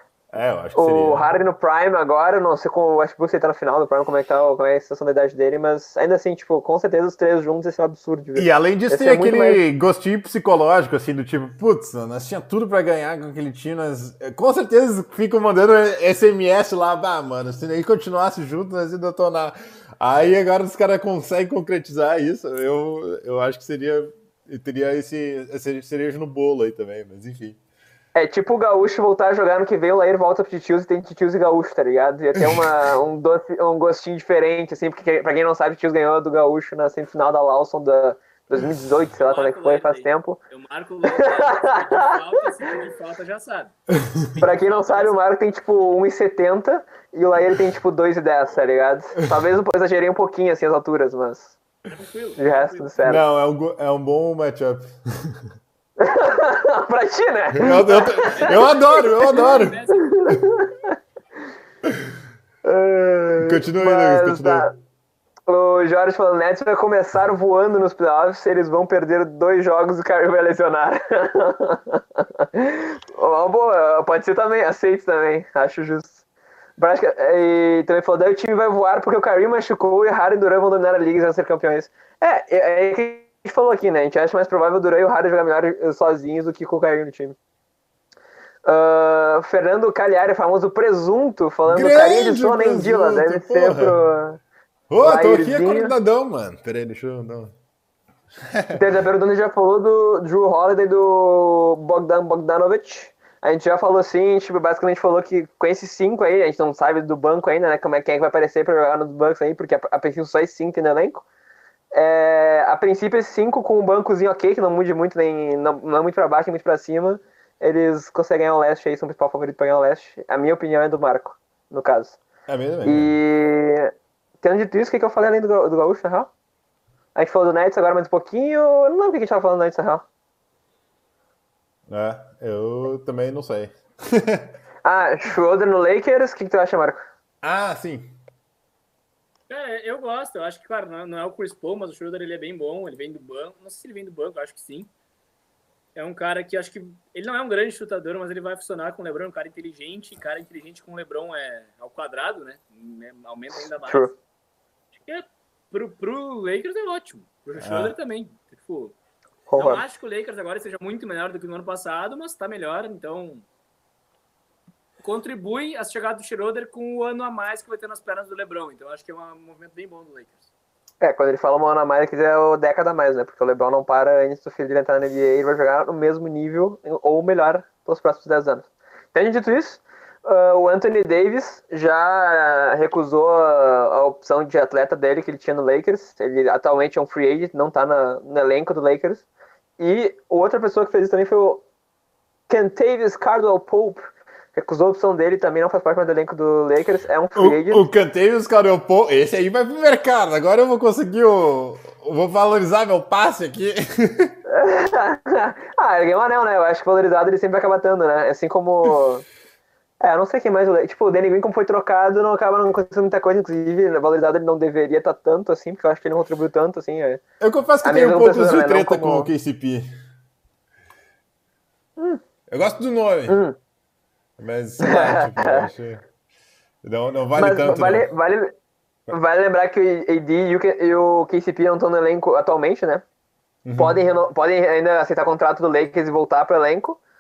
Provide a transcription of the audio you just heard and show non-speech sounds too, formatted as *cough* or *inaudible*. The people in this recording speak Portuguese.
É, eu acho que O seria. Harden no Prime agora, eu não sei como o Westbrook se tá no final do Prime, como é que tá, como é a situação da idade dele, mas ainda assim, tipo, com certeza os três juntos esse é um absurdo ver. E além disso, tem aquele gostinho psicológico, assim, do tipo, putz, nós tinha tudo pra ganhar com aquele time, nós com certeza ficam mandando SMS lá, bah, mano, se ele continuasse junto, nós ia detonar. Aí agora os caras conseguem concretizar isso, eu, eu acho que seria, teria esse, esse cereja no bolo aí também, mas enfim. É tipo o Gaúcho voltar a jogar no que vem, o Lair volta pro Titius e tem Titius e Gaúcho, tá ligado? Ia ter uma, *laughs* um, doce, um gostinho diferente, assim, porque pra quem não sabe, o Titius ganhou do Gaúcho na semifinal da Lawson da 2018, sei lá quando é que foi, faz tempo. Eu marco o falta, se de falta já sabe. *laughs* Pra quem não sabe, o Marco tem tipo 1,70 e o Lair tem tipo 2,10, tá ligado? Talvez eu exagerei um pouquinho assim as alturas, mas Tranquilo. de resto tudo certo. Não, é um, é um bom matchup. *laughs* *laughs* pra ti, né? Eu, eu, eu adoro, eu adoro. *laughs* Continua aí, continua. tá. O Jorge falando, Nets vai começar voando nos playoffs, eles vão perder dois jogos e o Kyrie vai lesionar. *laughs* Uma boa, pode ser também, aceito também, acho justo. Prática- E também falou, daí o time vai voar porque o Kyrie machucou e o Harden e o Durant vão dominar a liga e vão ser campeões. É, é, é gente falou aqui, né? A gente acha mais provável o Durant e o Harden jogar melhor eh, sozinhos do que com o Kyrie no time. Ah, Fernando Cagliari, famoso presunto, falando Grande carinha de sono em Dila, deve ser porra. pro... Ô, tô aqui acordadão, mano. Pera aí, deixa eu dar. *laughs* Então, já perguntando, já falou do Drew Holiday e do Bogdan Bogdanovic. A gente já falou assim, tipo, basicamente falou que com esses cinco aí, a gente não sabe do banco ainda, né? Como é quem é que vai aparecer pra jogar nos bancos aí, porque a, a princípio só esses cinco tem no elenco. É, a princípio, esses cinco com um bancozinho ok, que não mude muito, nem não, não é muito pra baixo, nem muito pra cima, eles conseguem ganhar o leste aí, são o principal favorito pra ganhar o leste. A minha opinião é do Marco, no caso. É mesmo, é mesmo. E tendo dito isso, o que, que eu falei além do, do Gaúcho, na real? A gente falou do Nets agora mais um pouquinho. Eu não lembro o que a gente tava falando antes, na real. É, eu também não sei. *laughs* ah, Schroeder no Lakers, o que, que tu acha, Marco? Ah, sim. É, eu gosto. Eu acho que, claro, não é o Chris Paul, mas o Schroeder ele é bem bom. Ele vem do banco. Não sei se ele vem do banco, acho que sim. É um cara que acho que. Ele não é um grande chutador, mas ele vai funcionar com o Lebron. É um cara inteligente. Cara inteligente com o Lebron é ao quadrado, né? É, aumenta ainda mais. True. Acho que é, pro, pro Lakers é ótimo. Pro Schroeder ah. também. Tipo, não acho que o Lakers agora seja muito melhor do que no ano passado, mas tá melhor, então contribui a chegada do Schroeder com o ano a mais que vai ter nas pernas do LeBron. Então acho que é um movimento bem bom do Lakers. É, quando ele fala um ano a mais, ele quiser o década a mais, né? Porque o LeBron não para antes do filho dele entrar na NBA, ele vai jogar no mesmo nível ou melhor pelos próximos 10 anos. Tendo dito isso, uh, o Anthony Davis já recusou a, a, opção de atleta dele que ele tinha no Lakers. Ele atualmente é um free agent, não tá na, no elenco do Lakers. E outra pessoa que fez isso também foi o Kentavious Cardwell Pope, recusou a opção dele, também não faz parte do elenco do Lakers, é um free agent. O, o Kentavious Cardwell Pope, esse aí vai pro mercado, agora eu vou conseguir o... Eu vou valorizar meu passe aqui. *laughs* ah, ele ganhou um anel, né? Eu acho que valorizado ele sempre vai acabar tendo, né? Assim como... *laughs* É, eu não sei quem mais. Tipo, o Danny Green, como foi trocado, não acaba não acontecendo muita coisa. Inclusive, na valorizado ele não deveria estar tá tanto assim, porque eu acho que ele não contribuiu tanto assim. É. Eu confesso que tenho um pouco de treta como... com o KCP. Hum. Eu gosto do nome. Hum. Mas, sei lá, *laughs* tipo, acho... não, não vale Mas tanto. Vale, não. vale, vale lembrar que o AD e o KCP não estão no elenco atualmente, né? Uhum. Podem, podem ainda aceitar contrato do Lakers e voltar pro elenco.